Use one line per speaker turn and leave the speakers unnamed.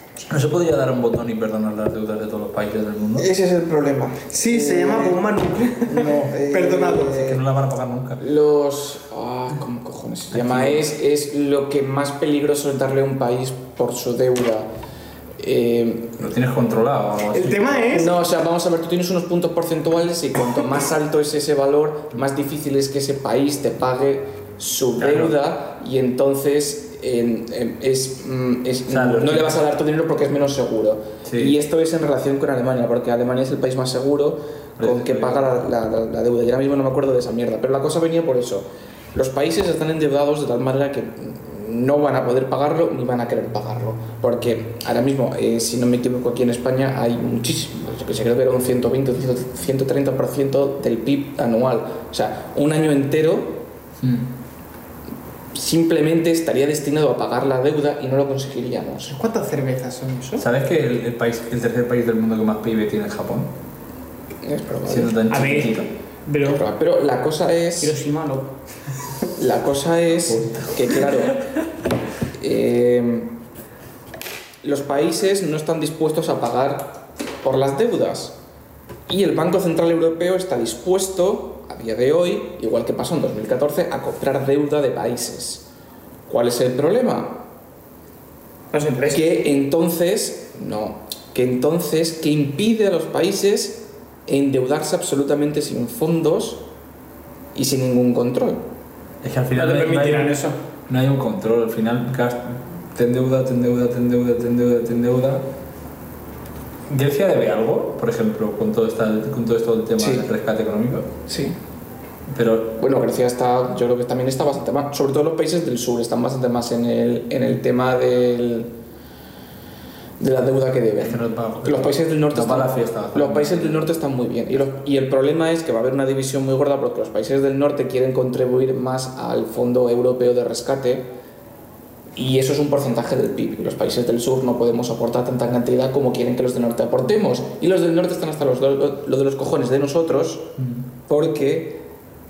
¿No se podría dar un botón y perdonar las deudas de todos los países del mundo?
Ese es el problema. Eh,
Sí, se llama bomba nuclear. eh, Perdonado.
que no la van a pagar nunca.
Los... Ah, ¿Cómo cojones se llama? Es, es lo que más peligroso es darle a un país por su deuda. Eh,
Lo tienes controlado. o algo así.
El tema es.
no, o sea, vamos a ver, tú tienes unos puntos porcentuales y cuanto más alto es ese valor, más difícil es que ese país te pague su
Claro.
deuda y entonces en- en- es, mm, es-
O sea,
no
los-
le vas a dar tu dinero porque es menos seguro.
Sí.
Y esto es en relación con Alemania, porque Alemania es el país más seguro con que paga la, la- la- la deuda. Y ahora mismo no me acuerdo de esa mierda, pero la cosa venía por eso. Los países están endeudados de tal manera que no van a poder pagarlo ni van a querer pagarlo. Porque ahora mismo, eh, si no me equivoco, aquí en España hay muchísimo, yo que sé, creo que era un 120 o 130% del PIB anual. O sea, un año entero
Mm.
simplemente estaría destinado a pagar la deuda y no lo conseguiríamos.
¿Cuántas cervezas son eso?
¿Sabes que el, el país, el tercer país del mundo que más PIB tiene es Japón?
Es probable.
Siendo tan
A ver.
chiquitito.
Pero.
Pero la cosa es...
Hiroshima no.
La cosa es que, claro, eh, los países no están dispuestos a pagar por las deudas. Y el Banco Central Europeo está dispuesto, a día de hoy, igual que pasó en 2014, a comprar deuda de países. ¿Cuál es el problema?
Las empresas.
que entonces no que entonces que impide a los países endeudarse absolutamente sin fondos y sin ningún control
Es que al
No
final
te
hay- hay-
permitirán eso.
No hay un control, al final gas- te endeuda, te endeuda, te endeuda, te endeuda, te endeuda. ¿Grecia debe algo, por ejemplo, con todo, esta, con todo esto del tema
Sí.
del rescate económico?
sí
Pero
bueno Grecia está yo creo que también está bastante más sobre todo los países del sur están bastante más en el en el tema del de la deuda que deben
es que no va-
Los países del norte
no va
están,
a la fiesta.
los países del norte están muy bien. Y, los- y el problema es que va a haber una división muy gorda porque los países del norte quieren contribuir más al Fondo Europeo de Rescate y eso es un porcentaje del PIB. Y los países del sur no podemos aportar tanta cantidad como quieren que los del norte aportemos. Y los del norte están hasta los, do- lo de los cojones de nosotros
Mm.
porque